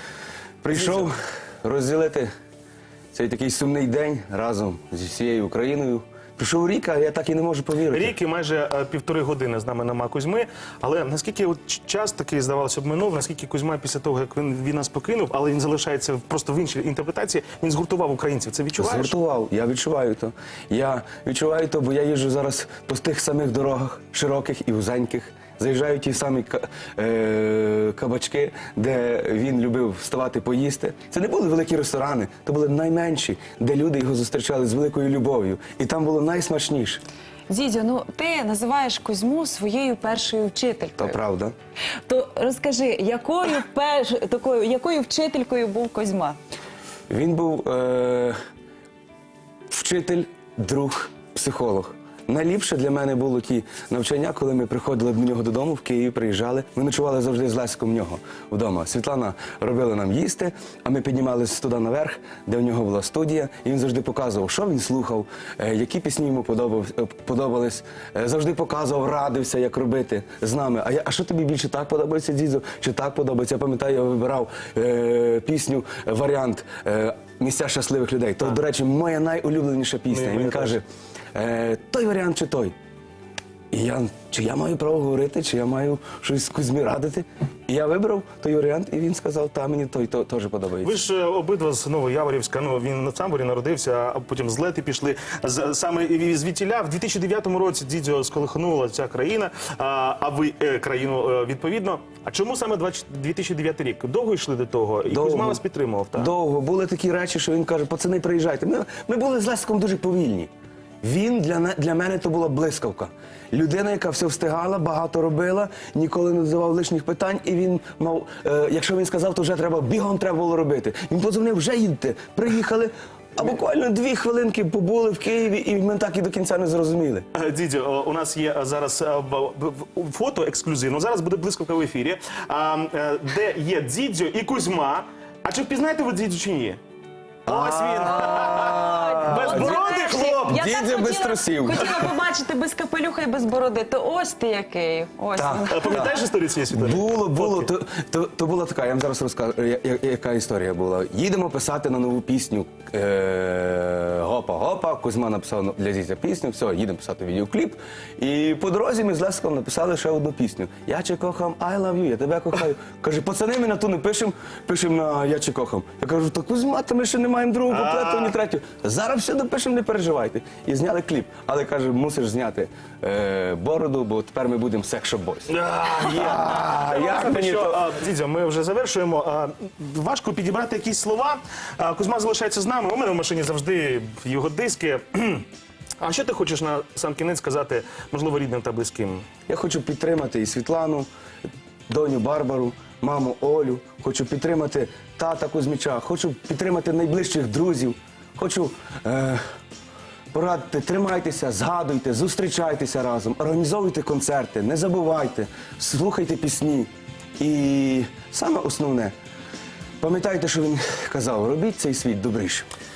Прийшов розділити цей такий сумний день разом зі всією Україною. Прийшов рік, а я так і не можу повірити. Рік і майже е, півтори години з нами нема Кузьми. Але наскільки от ч- час такий, здавалося б, минув, наскільки Кузьма після того, як він, він нас покинув, але він залишається в- просто в іншій інтерпретації, він згуртував українців. Це відчуваєш? Згуртував, я відчуваю то. Я відчуваю то, бо я їжджу зараз по тих самих дорогах, широких і вузеньких. Заїжджаю в ті самі е, кабачки, де він любив вставати поїсти. Це не були великі ресторани, то були найменші, де люди його зустрічали з великою любов'ю. І там було найсмачніше. Дідьо, ну ти називаєш Кузьму своєю першою То вчителькою. правда. То розкажи, якою перш такою, якою вчителькою був Кузьма? Він був е, вчитель, друг, психолог. Найліпше для мене було ті навчання, коли ми приходили до нього додому в Київ, приїжджали. Ми ночували завжди з Леськом в нього вдома. Світлана робила нам їсти, а ми піднімалися туди наверх, де в нього була студія, і він завжди показував, що він слухав, е, які пісні йому е, подобались. Е, Завжди показував, радився, як робити з нами. А я, а що тобі більше так подобається, дідзо, чи так подобається? Я пам'ятаю, я вибирав е, пісню, варіант е, місця щасливих людей. То, до речі, моя найулюбленіша пісня. І він каже: е, той варіант чи той. І я, чи я маю право говорити, чи я маю щось Кузьмі радити. І я вибрав той варіант, і він сказав, та мені той то, теж подобається. Ви ж е, обидва з Новояворівська, ну він на Самборі народився, а потім з Лети пішли. З, саме звідтіля в 2009 році дідьо сколихнула ця країна, а, а ви е, країну е, відповідно. А чому саме 20 2009 рік? Довго йшли до того? І Довго. Кузьма вас підтримував, так? Довго були такі речі, що він каже: пацани, приїжджайте. Ми, ми були з Леском дуже повільні. Він для, для мене то була блискавка. Людина, яка все встигала, багато робила, ніколи не задавав лишніх питань, і він мав, е, якщо він сказав, то вже треба бігом треба було робити. Він подзвонив, вже їдьте, приїхали. А буквально дві хвилинки побули в Києві, і ми так і до кінця не зрозуміли. Е, Дідьо, о, у нас є е, зараз е, фото ексклюзивно. Зараз буде блискавка в ефірі, е, де є Дідьо і Кузьма. А чи впізнаєте ви Дідю чи ні? Ось він. Безбородий Нарешті, хлоп. Я так без хотіла- трусів. Хотіла побачити без капелюха і без бороди. То ось ти який. Ось. Так. він. Е, Пам'ятаєш історію цієї світу? Було, було. То, то, то була така, я вам зараз розкажу, я- я- яка історія була. Їдемо писати на нову пісню е, Гопа Гопа. Кузьма написав для дітя пісню, все, їдемо писати відеокліп. І по дорозі ми з Леском написали ще одну пісню. Я чи кохам, I love you, я тебе кохаю. Каже, пацани, ми на ту не пишемо, пишемо на Я чи кохам. Я кажу, та Кузьма, та ми ще не маємо другого куплету, ні третього. Зараз все допишемо, не переживайте. І зняли кліп. Але каже, мусиш зняти е, бороду, бо тепер ми будемо секшо бойс. Як мені то- а, ми вже завершуємо. А, Важко підібрати якісь слова. А, Кузьма залишається з нами. У мене в машині завжди його диски. А що ти хочеш на сам кінець сказати, можливо, рідним та близьким? Я хочу підтримати і Світлану, доню Барбару, маму Олю. Хочу підтримати тата Кузьміча, хочу підтримати найближчих друзів. Хочу е, порадити, тримайтеся, згадуйте, зустрічайтеся разом, організовуйте концерти, не забувайте, слухайте пісні. І саме основне, пам'ятайте, що він казав, робіть цей світ добрішим.